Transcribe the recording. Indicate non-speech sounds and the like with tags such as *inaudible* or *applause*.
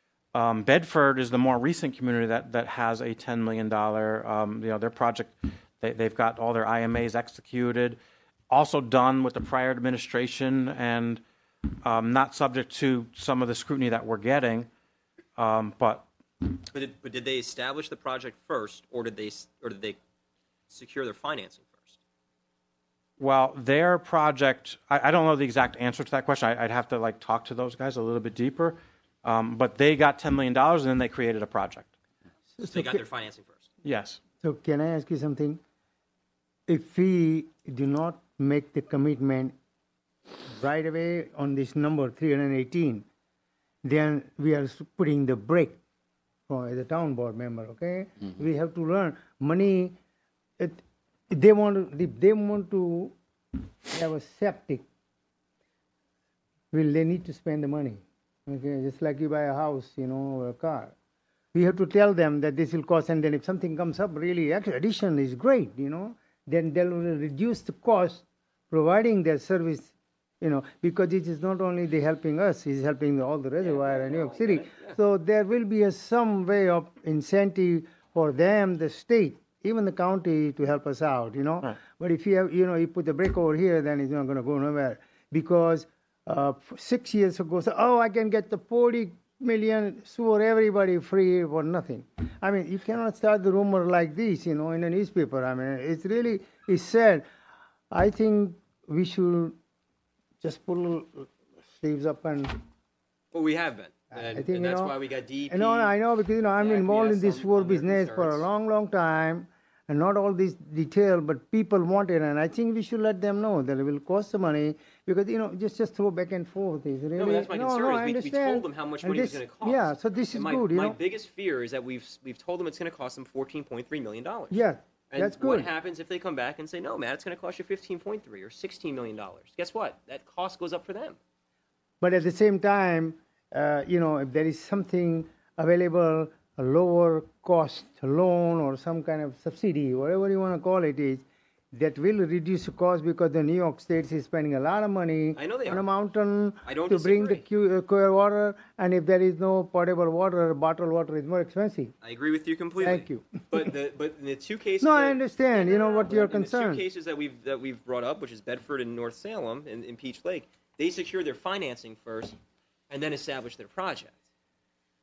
Um, Bedford is the more recent community that that has a ten million dollar um, you know their project. They, they've got all their IMAs executed, also done with the prior administration, and um, not subject to some of the scrutiny that we're getting. Um, but But did, but did they establish the project first, or did they s- or did they secure their financing first? Well, their project, I, I don't know the exact answer to that question. I, I'd have to like talk to those guys a little bit deeper. Um, but they got $10 million and then they created a project. So they got their financing first. Yes. So can I ask you something? If we do not make the commitment right away on this number 318, then we are s- putting the brake for the town board member, okay? We have to learn money, it, they want, to- if they want to have a septic, will they need to spend the money? Okay, just like you buy a house, you know, or a car. We have to tell them that this will cost, and then if something comes up, really, actually, addition is great, you know, then they'll reduce the cost providing their service, you know, because it is not only they helping us, it's helping all the reservoir and New York City. So there will be a, some way of incentive for them, the state, even the county, to help us out, you know. But if you have, you know, you put the brake over here, then it's not going to go nowhere because uh, f- six years ago, so, oh, I can get the 40 million for everybody free for nothing. I mean, you cannot start the rumor like this, you know, in a newspaper. I mean, it's really, it's sad. I think we should just pull sleeves up and. Well, we have been, I and, think and you that's know, why we got E DEP. No, no, I know because you know I'm Yeah, I involved in acquiesce this on- war on their business for a concerns. long, long time, and not all this detail, but people want it, and I think we should let them know that it will cost the money because you know just just throw back and forth is really No, but that's my concern. no, is I we, we understand. told them how much And money this, it was going to cost. Yeah, so this is and my, good, you my know. biggest fear is that we've we've told them it's going to cost them fourteen point three million dollars. yeah, And that's What good. happens if they come back and say, "No, Matt, it's going to cost you fifteen point three or sixteen million dollars"? Guess what? That cost goes up for them. But at the same time, uh, you know, if there is something available, a lower cost loan or some kind of subsidy, whatever you want to call it is, that will reduce the cost because the New York State is spending a lot of money I know they on are. a mountain I don't to bring the disagree. cu- uh, cure water. And if there is no potable water, bottled water is more expensive. I agree with you completely. Thank you. *laughs* But the but in the two cases. No, that, I understand, you know, what your in The concern. two cases that we've that we've brought up, which is Bedford and North Salem and in Peach Lake, they secure their financing first, and then establish their project.